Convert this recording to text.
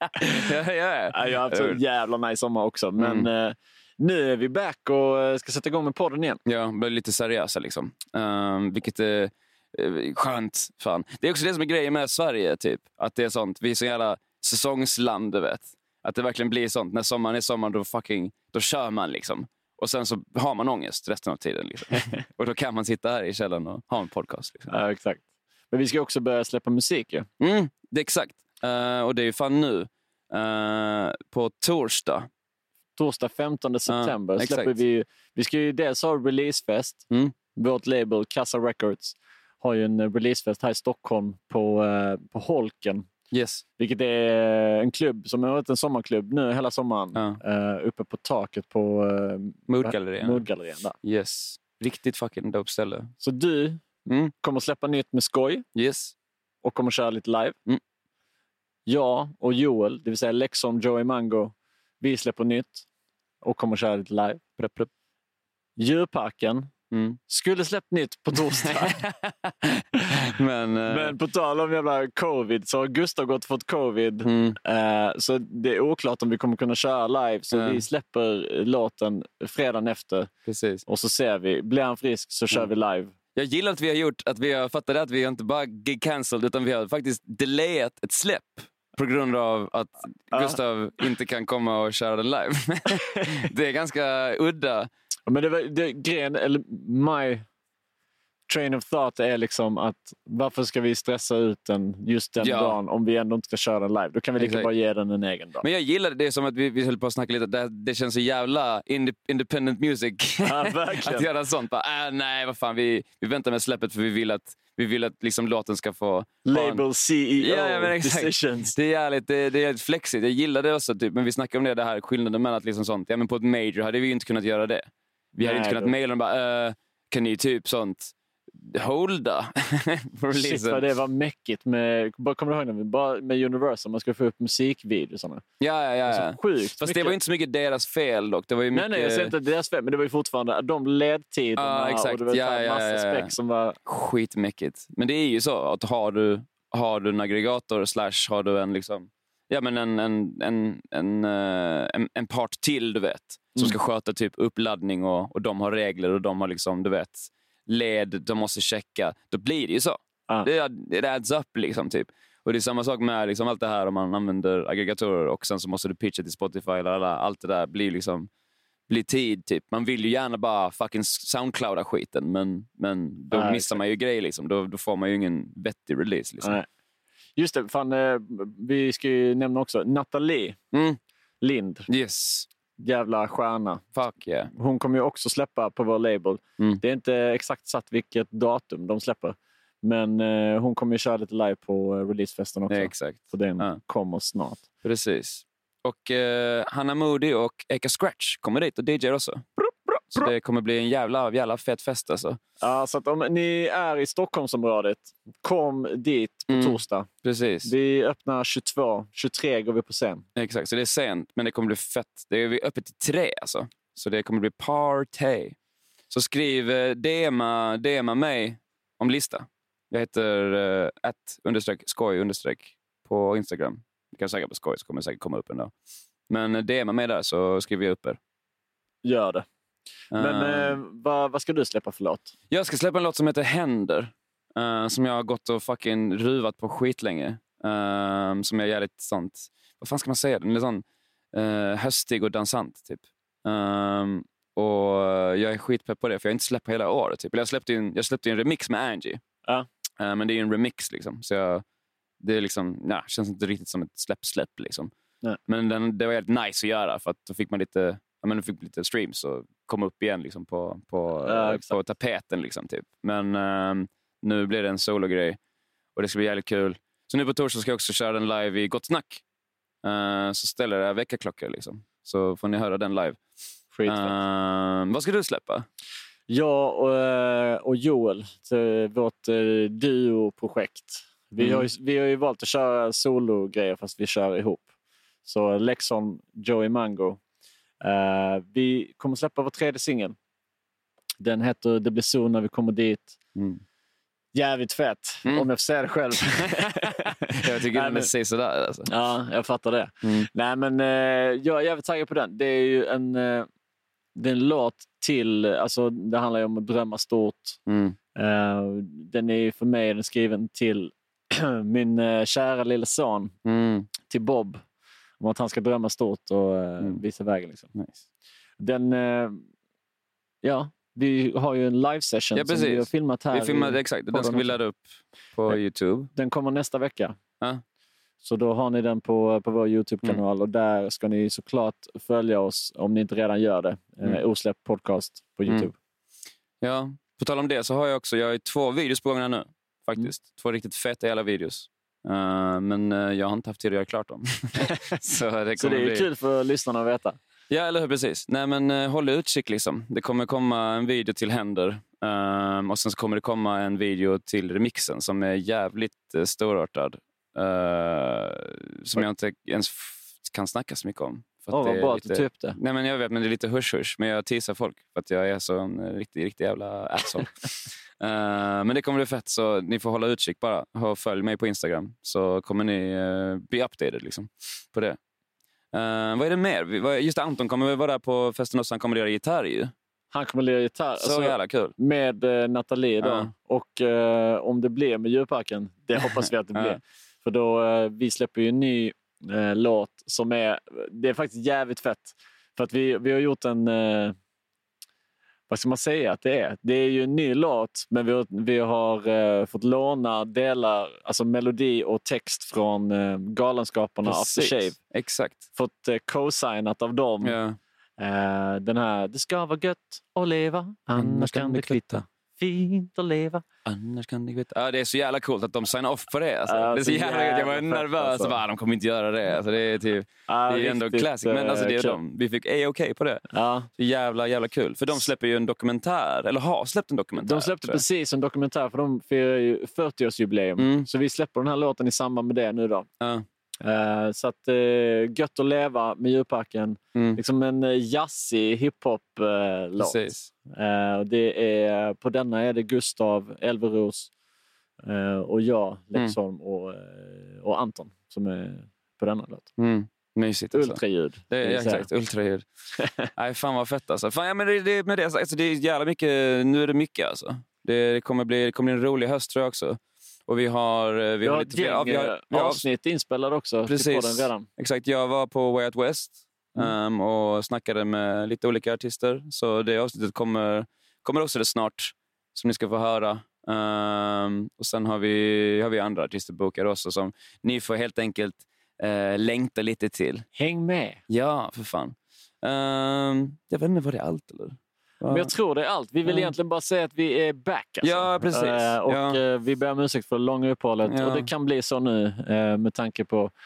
ja, ja. Nej, Jag har haft så Ur. jävla nice sommar också. Men eh, nu är vi back och eh, ska sätta igång med podden igen. ja, blir lite seriösa liksom. Um, vilket är eh, skönt. Fan. Det är också det som är grejen med Sverige. typ. Att det är sånt. Vi är så jävla säsongsland, du vet. Att det verkligen blir sånt. När sommaren är sommar, då fucking, då kör man liksom. Och sen så har man ångest resten av tiden. Liksom. och då kan man sitta här i källaren och ha en podcast. Liksom. Ja, exakt. Men vi ska också börja släppa musik ju. Mm, det är exakt. Eh, och det är ju fan nu. Eh, på torsdag. Torsdag 15 september Ja, släpper exakt. vi ju... Vi ska ju dels ha releasefest. Mm. Vårt label Casa Records har ju en eh, releasefest här i Stockholm på, eh, på Holken. Yes. Vilket är en klubb som har varit en sommarklubb nu hela sommaren. Ja. Eh, uppe på taket på eh, Moodgallerian. Moodgallerian där. Yes. Riktigt fucking dope ställe. Så du Mm. kommer släppa nytt med skoj Yes. och kommer köra lite live. Mm. Jag och Joel, det vill säga Lexom, Joey Mango, vi släpper nytt och kommer köra lite live. Plup, plup. Djurparken Mm. Eh. skulle släppt nytt på torsdag. Men... eh, Men på tal om jävla covid så har Gustav gått och fått covid. Mm. Eh, Så det är oklart om vi kommer kunna köra live. Så Mm. vi släpper eh, låten fredagen efter Precis. och så ser vi. Blir han frisk så Mm. kör vi live. Jag gillar att vi har gjort att vi har fattat att vi har inte bara gig cancelled utan vi har faktiskt delayat ett släpp på grund av att Ah. Gustav inte kan komma och köra det live. det är ganska udda. Ja, Men det var, det, grejen, eller my train of thought är liksom att varför ska vi stressa ut den just den Ja. dagen om vi ändå inte ska köra den live? Då kan vi lika Exakt. bara ge den en egen dag. Men jag gillar det som att vi, vi höll på att snacka lite. Det, det känns så jävla inde- independent music. Ja, Ah, verkligen. att göra sånt. Bara, äh, nej, vad fan. Vi, vi väntar med släppet för vi vill att, vi vill att liksom låten ska få... ha en- Label CEO Ja, ja, men exakt. decisions. Det är jävligt, det, det är jävligt flexigt. Jag gillar det också, typ, men vi snackade om det, det här skillnaden mellan att liksom sånt, ja, men på ett major hade vi ju inte kunnat göra det. Vi hade Nej, inte kunnat då- mejla dem bara, eh, kan ni typ sånt Liksom. holda på Shit vad releasen? det var mäckigt med, bara, kommer du ihåg när vi, bara med Universal, man skulle få upp musikvideosarna. Ja, ja, ja. ja. Så sjukt Fast det var ju inte så mycket deras fel dock. Det var ju Alltså, Nej, mycket nej, jag säger inte att det är deras fel, men det var ju fortfarande de ledtiderna Ja, exakt. och det var Ja, ja, massa ja, ja. speck som var... skitmäckigt. Men det är ju så att har du, har du en aggregator slash har du en liksom Ja, men en, en, en, en, eh, en, en part till, du vet, Mm. som ska sköta typ uppladdning och, och de har regler och de har liksom, du vet, led, de måste checka. Då blir det ju så. Ja. Det, det adds up liksom. typ. Och Det är samma sak med liksom, allt det här om man använder aggregatorer och sen så måste du pitcha till Spotify. Eller alla, allt det där blir liksom blir tid. typ. Man vill ju gärna bara fucking soundclouda skiten men, men då Ja, missar man ju grejer. Liksom. Då, då får man ju ingen vettig release. Liksom. Nej. Just det, fan, eh, vi ska ju nämna också Nathalie Mm. Lind. Yes. jävla stjärna. Fuck yeah. Hon kommer ju också släppa på vår label. Mm. Det är inte exakt satt vilket datum de släpper. Men eh, hon kommer ju köra lite live på eh, releasefesten också. Ja, exakt. så den Ja. kommer snart. Precis. Och eh, Hanna Moody och Eka Scratch kommer dit och DJar också. Så det kommer bli en jävla, jävla fet fest alltså. Ja, så att om ni är i Stockholmsområdet, kom dit på Mm. torsdag. Precis. Vi öppnar 22. 23 går vi på scen. Exakt, så det är sent, men det kommer bli fett. Det är öppet till tre, alltså. Så det kommer bli party. Så skriv, eh, DMa, DMa mig om lista. Jag heter eh, att understreck skoj understreck på Instagram. Du kan söka på skoj så kommer det säkert komma upp en dag. Men eh, DMa mig där så skriver jag upp er. Gör det. Men Eh, eh, vad, vad ska du släppa för låt? Jag ska släppa en låt som heter Händer. eh, som jag har gått och fucking ruvat på skitlänge. Uh, som är jävligt sånt... Vad fan ska man säga? Den är sån eh, höstig och dansant, typ. Ehm, och jag är skitpepp på det, för jag har inte släppt på hela året. Typ. Eller Jag släppte ju en, jag släppte ju en remix med Angie. Ja. Eh, men det är ju en remix, liksom. Så jag, det är liksom, nah, känns inte riktigt som ett släpp-släpp. Liksom. Nej. Men den, det var jävligt nice att göra, för att då fick man lite, ja, men då fick man lite streams och kom upp igen liksom, på, på, Ja, eh, exakt. på tapeten. Liksom, typ. Men ehm, nu blir det en sologrej och det ska bli jävligt kul. Så nu på torsdag ska jag också köra den live i Gott Snack. Eh, så ställer jag väckarklockor, liksom. så får ni höra den live. Skitfett. Ehm, vad ska du släppa? Jag och, eh, och Joel, eh, vårt eh, duo-projekt. Vi, Mm. har ju, vi har ju valt att köra solo-grejer fast vi kör ihop. Så Lexon, Joey Mango. Eh, vi kommer släppa vår tredje singel. Den heter Det blir sol när vi kommer dit. Mm. Jävligt fett, Mm. om jag får säga det själv. jag tycker Nej, den är men- säger sådär. Alltså. Ja, jag fattar det. Mm. Nej, men eh, jag är jävligt taggad på den. Det är ju en, eh, det är en låt till... Alltså, det handlar ju om att drömma stort. Mm. Eh, den är ju för mig den är skriven till min eh, kära lilla son, Mm. till Bob. Om att han ska drömma stort och eh, Mm. visa vägen. Liksom. Nice. Den, eh, ja, vi har ju en live session Ja, som vi precis. har filmat här. Vi filmade, i- exakt, den podden ska vi också. ladda upp på Ja. Youtube. Den kommer nästa vecka. Ja. Mm. Så då har ni den på, på vår Youtube-kanal och där ska ni såklart följa oss om ni inte redan gör det. Eh, Mm. Osläppt podcast på Mm. Youtube. Ja. På tal om det så har jag också jag har ju två videos på gång här nu. Faktiskt. Mm. Två riktigt feta jävla videos. Eh, men eh, jag har inte haft tid att göra klart dem. så det, Så det kommer är ju bli... kul för lyssnarna att veta. Ja, eller hur? Precis. Nej, men eh, håll utkik. Liksom. Det kommer komma en video till Händer. ehm, och sen så kommer det komma en video till remixen som är jävligt uh, storartad. Eh, som jag inte ens f- kan snacka så mycket om. För Åh, det vad är bra att du lite- tog upp det. Nej, men jag vet, men det är lite hush-hush. Men jag teasar folk för att jag är så en eh, riktig, riktig jävla asshole. Eh, men det kommer bli fett, så ni får hålla utkik bara. Och följ mig på Instagram så kommer ni uh, bli updated liksom, på det. Eh, vad är det mer? Vi- vad- Just det, Anton kommer väl vara där på festen också. Han kommer lira gitarr ju. Han kommer lira gitarr. Så Alltså, jävla kul. med eh, Nathalie då. Ja. Och eh, om det blir med djurparken, det hoppas vi att det Ja. blir. För då, eh, vi släpper ju en ny eh, låt som är, det är faktiskt jävligt fett. För att vi, vi har gjort en, eh, vad ska man säga att det är? Det är ju en ny låt, men vi har, vi har eh, fått låna delar, alltså melodi och text från eh, Galenskaparna After Shave. Exakt. Fått eh, co-signat av dem. Ja. Eh, den här, det ska vara gött att leva, annars kan det kvittra. Fint att leva. Annars kan det kvitta. Ja, det är så jävla coolt att de signar off på det. Alltså. Ja, det är så så jävla, jag jävla var fett, nervös. alltså. Bara, "Ah, de kommer inte göra det. Alltså, det är typ... Ja, Det är ju ändå Ah, riktigt, classic, men alltså det är eh, kul. de. Vi fick A-OK på det. Ja, Så jävla, jävla kul. För de släpper ju en dokumentär, eller har släppt en dokumentär. de släppte tror jag. precis en dokumentär, för de firar ju 40-årsjubileum. Mm. Så vi släpper den här låten i samband med det nu. då. Ja. Eh, så att, eh, gött att leva med djurparken. Mm. Liksom en eh, jazzig hiphop-låt. Precis. Eh, och det är, på denna är det Gustav, Elveros eh, och Mm. jag, Leksholm och, eh, och Anton som är på denna låt. Mm. Mysigt. Alltså. Ultraljud. Det är, vill ja, säga. exakt, ultraljud. Nej, fan vad fett alltså. Fan, ja, men det, det, med det, sagt, alltså, det är jävla mycket, nu är det mycket alltså. Det, det, kommer bli, det kommer bli en rolig höst tror jag också. Och vi har... eh, Vi har lite ett fler- gäng eh, ja, vi har, vi har avsnitt. avsnitt inspelade också typ till Precis. podden redan. Exakt, jag var på Way Out West Mm. ehm, och snackade med lite olika artister. Så det avsnittet kommer, kommer också det snart, som ni ska få höra. Ehm, och Sen har vi, har vi andra artister bokade också som ni får helt enkelt eh, längta lite till. Häng med! Ja, för fan. Eh, Ehm, jag vet inte, var det allt eller? Ja. Men jag tror det är allt. Vi vill Ja. egentligen bara säga att vi är back. Alltså. Ja, precis. Eh, och Ja. eh, Vi ber om ursäkt för det långa uppehållet. Ja. Och det kan bli så nu eh, med tanke på